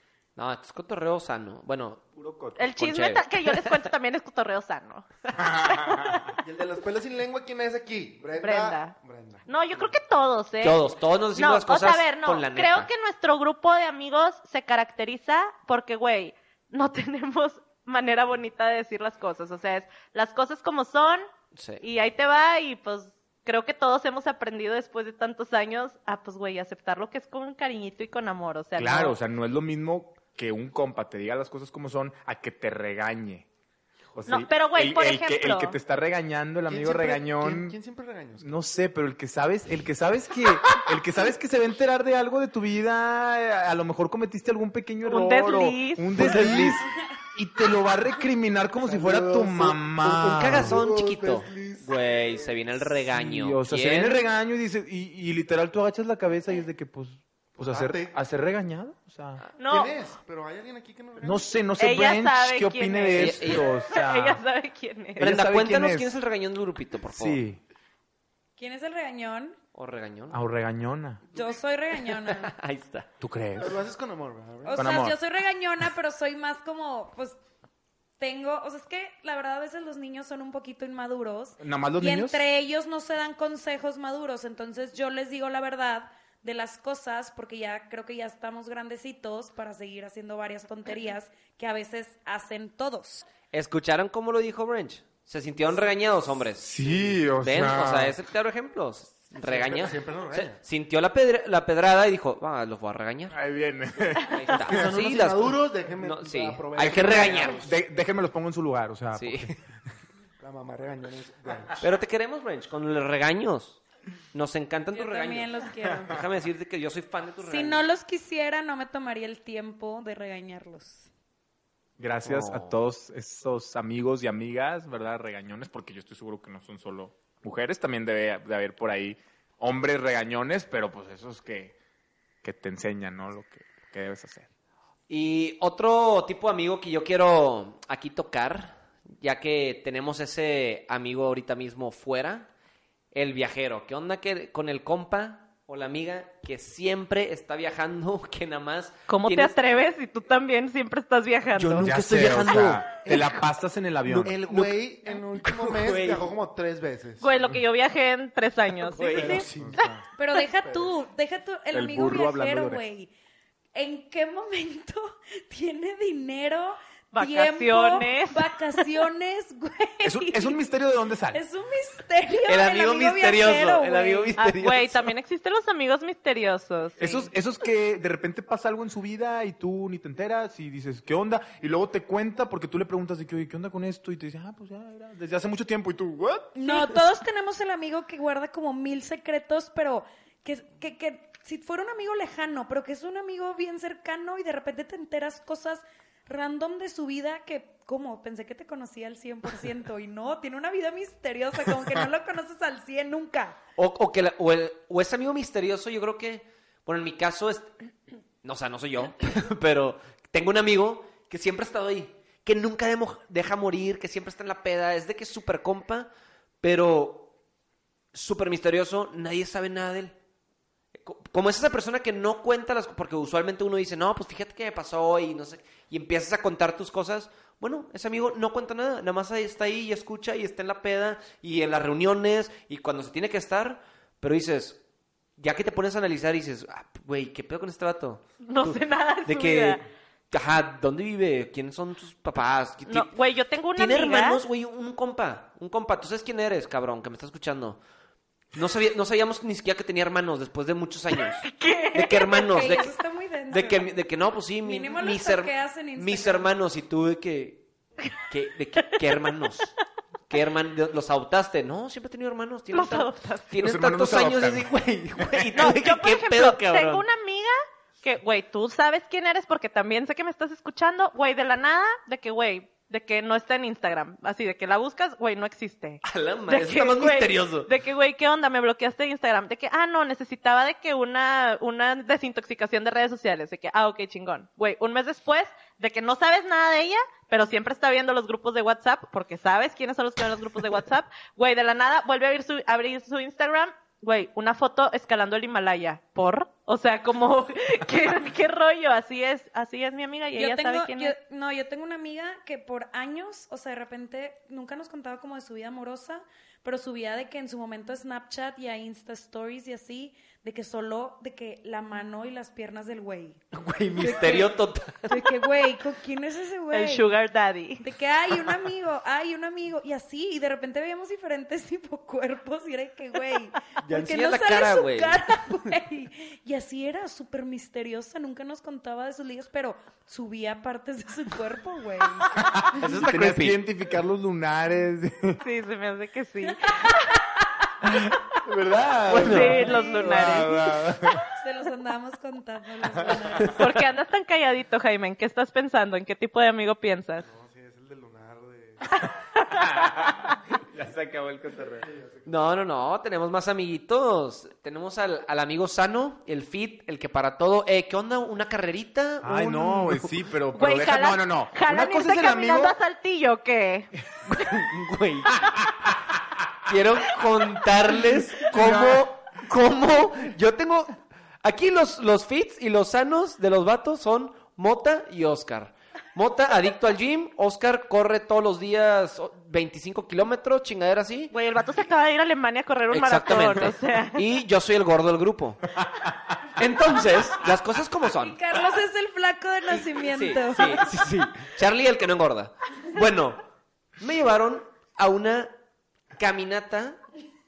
No, esto es cotorreo sano. Bueno, Puro coto. El chisme Conchero. ta- que yo les cuento también es cotorreo sano. Y el de los pelos sin lengua, ¿quién es aquí? Brenda. Brenda. Brenda. No, yo creo que todos, ¿eh? todos, todos nos decimos No, las cosas o sea, a ver, no, con la neta. creo que nuestro grupo de amigos se caracteriza porque, güey, no tenemos manera bonita de decir las cosas. O sea, es las cosas como son Sí. y ahí te va y pues creo que todos hemos aprendido después de tantos años a, pues, güey, aceptar lo que es con cariñito y con amor. O sea, Claro, no- o sea, no es lo mismo que un compa te diga las cosas como son a que te regañe. O No, pero, güey, el- por el que, ejemplo. el que te está regañando, el ¿Quién amigo siempre- regañón. ¿Quién, quién siempre regaños? No sé, pero el que sabes, el que sabes que, el que sabes que se va a enterar de algo de tu vida, a- a lo mejor cometiste algún pequeño error, Un o desliz. un desliz, y te lo va a recriminar como si fuera tu Saludos, un- mamá. Un cagazón Oh, chiquito. desliz. Güey, se viene el regaño. Sí, o sea, se ¿Quién? viene el regaño y dice, y, y literal tú agachas la cabeza y es de que pues, pues Pues hacer, date. hacer regañado, o sea, no, ¿Quién es? Pero hay alguien aquí que no regaña. no sé, no sé, Ella Branch, sabe ¿qué quién opine de es. esto? Ella- o sea, ella sabe quién es. Ella Brenda, sabe quién cuéntanos quién es. es. el regañón del grupito, por favor. sí, Ah. ¿Quién es el regañón? O regañón. a regañona, Yo soy regañona. Ahí está. ¿tú crees? Pero Lo haces con amor, ¿verdad? O Con sea, amor. yo soy regañona, pero soy más como, pues, tengo, o sea, es que la verdad a veces los niños son un poquito inmaduros. Nada más los y niños. entre ellos no se dan consejos maduros, entonces yo les digo la verdad de las cosas porque ya creo que ya estamos grandecitos para seguir haciendo varias tonterías que a veces hacen todos. ¿Escucharon cómo lo dijo Branch? Se sintieron regañados, hombres. Sí, o ¿Ven? O sea, es el claro ejemplo. Regaña. eh. Se- sintió la, pedre- la pedrada y dijo, ah, los voy a regañar. Ahí viene. Ahí está. que son unos inmaduros, déjenme No, sí. aprovechar. Hay que regañarlos. De- déjenme los pongo en su lugar, o sea, Sí. La mamá regañona es Brenda. Pero te queremos, Branch, con los regaños. Nos encantan Yo tus también regaños. los quiero. Déjame decirte que yo soy fan de tus Si regaños. no los quisiera, no me tomaría el tiempo de regañarlos. Gracias Oh. a todos esos amigos y amigas, ¿verdad? Regañones, porque yo estoy seguro que no son solo mujeres, también debe de haber por ahí hombres regañones, pero pues esos que, que te enseñan, ¿no? Lo que, lo que debes hacer. Y otro tipo de amigo que yo quiero aquí tocar, ya que tenemos ese amigo ahorita mismo fuera, el viajero. ¿Qué onda que, con el compa o la amiga que siempre está viajando, que nada más... ¿Cómo tienes- te atreves si tú también siempre estás viajando? Yo nunca Ya estoy sé, o viajando. sea, te la pasas en el avión. El güey en el último mes Güey. viajó como tres veces. Güey, lo que yo viajé en tres años. ¿sí? Güey, Sí, sí. Sí, o sea, Pero deja tú, deja tú, el, El amigo burro hablando de viajero, orejas. güey. ¿En qué momento tiene dinero, Vacaciones. Tiempo, vacaciones, güey. Es un, es un misterio de dónde sale. Es un misterio. El amigo misterioso, viajero, el amigo güey. misterioso. Ah, Güey, también existen los amigos misteriosos. Esos, esos que de repente pasa algo en su vida y tú ni te enteras y dices, ¿qué onda? Y luego te cuenta porque tú le preguntas de que, oye, ¿qué onda con esto? Y te dice, ah, pues ya era desde hace mucho tiempo. Y tú, ¿what? No, todos tenemos el amigo que guarda como mil secretos, pero que, que, que si fuera un amigo lejano, pero que es un amigo bien cercano y de repente te enteras cosas random de su vida que, como, pensé que te conocía al 100% y no, tiene una vida misteriosa, como que no lo conoces al 100 nunca. O, o que la- o, el- o ese amigo misterioso, yo creo que, bueno, en mi caso es, no, o sea, no soy yo, pero tengo un amigo que siempre ha estado ahí, que nunca demo- deja morir, que siempre está en la peda, es de que es súper compa, pero súper misterioso, nadie sabe nada de él. Co- Como es esa persona que no cuenta las porque usualmente uno dice, no, pues fíjate qué me pasó y no sé, y empiezas a contar tus cosas. Bueno, ese amigo no cuenta nada, nada más ahí está ahí y escucha y está en la peda y en las reuniones y cuando se tiene que estar, pero dices, ya que te pones a analizar y dices, ah, güey, ¿qué pedo con este vato? No Tú- sé nada de De su que, vida. ajá, ¿dónde vive? ¿Quiénes son tus papás? ¿Qué ti- No, güey, yo tengo una tiene amiga. hermanos, güey, un compa, un compa. ¿Tú sabes quién eres, cabrón, que me está escuchando? No, sabía- no sabíamos ni siquiera que tenía hermanos después de muchos años. ¿De qué hermanos? Ok, de, eso que, está muy denso. de que, de que no, pues sí, mi- Mínimo los mis, her- toqueas en Instagram. mis hermanos y tú de que... que- de que- ¿Qué hermanos? ¿Qué hermanos? ¿Los adoptaste? No, siempre he tenido hermanos. Tienen Los tan- adoptaste. Tienen Los hermanos tantos no se años y así, adoptan. güey, güey. y tú No, de que, yo, por ¿qué ejemplo, pedo, cabrón? tengo una amiga que, güey, tú sabes quién eres porque también sé que me estás escuchando, güey, de la nada, de que, güey, de que no está en Instagram. Así, de que la buscas, güey, no existe. A la De madre, eso que, está más güey, misterioso. De que, güey, ¿qué onda? Me bloqueaste de Instagram. De que, ah, no, necesitaba de que una, una desintoxicación de redes sociales. De que, ah, ok, chingón. Güey, un mes después, de que no sabes nada de ella, pero siempre está viendo los grupos de WhatsApp, porque sabes quiénes son los que ven los grupos de WhatsApp. Güey, de la nada, vuelve a abrir su, abrir su Instagram. Güey, una foto escalando el Himalaya. ¿Por? O sea, como, ¿qué, qué rollo? Así es, así es mi amiga y ella Yo tengo, sabe quién yo- es. no, yo tengo una amiga que por años, o sea, de repente nunca nos contaba como de su vida amorosa, pero su vida de que en su momento a Snapchat y a Insta Stories y así, de que solo, de que la mano y las piernas del güey. Güey, misterio total. De que, güey, ¿con quién es ese güey? El Sugar Daddy. De que hay un amigo, hay un amigo, y así, y de repente veíamos diferentes tipo cuerpos, y era de que, güey, Ya porque enseña no la sale cara, su güey. cara, güey. Y así era, súper misteriosa, nunca nos contaba de sus ligas, pero subía partes de su cuerpo, güey. Eso Y está Tenías que creepy. identificar los lunares. Sí, se me hace que sí. ¿Verdad? Pues sí, los lunares. Va, va. Se los andábamos contando los lunares. ¿Por qué andas tan calladito, Jaime? ¿En qué estás pensando? ¿En qué tipo de amigo piensas? Ya se acabó el cotorreo. No, no, no, tenemos más amiguitos. Tenemos al, al amigo sano, el fit, el que para todo. Eh, ¿Qué onda? ¿Una carrerita? Ay, Un- no, güey, sí, pero, pero Güey, deja- jalan, no, no, no. jalan Una cosa irse es el caminando amigo, a Saltillo, ¿o ¿qué? Güey. Quiero contarles cómo, cómo. Yo tengo. Aquí los, los fits y los sanos de los vatos son Mota y Oscar. Mota, adicto al gym. Oscar corre todos los días o- 25 kilómetros, chingadera así. Güey, el vato se acaba de ir a Alemania a correr un Exactamente. maratón, o sea. Y yo soy el gordo del grupo. Entonces, las cosas como Y son. Carlos es el flaco de Sí, nacimiento. sí, sí, sí. Charlie el que no engorda. Bueno, me llevaron a una caminata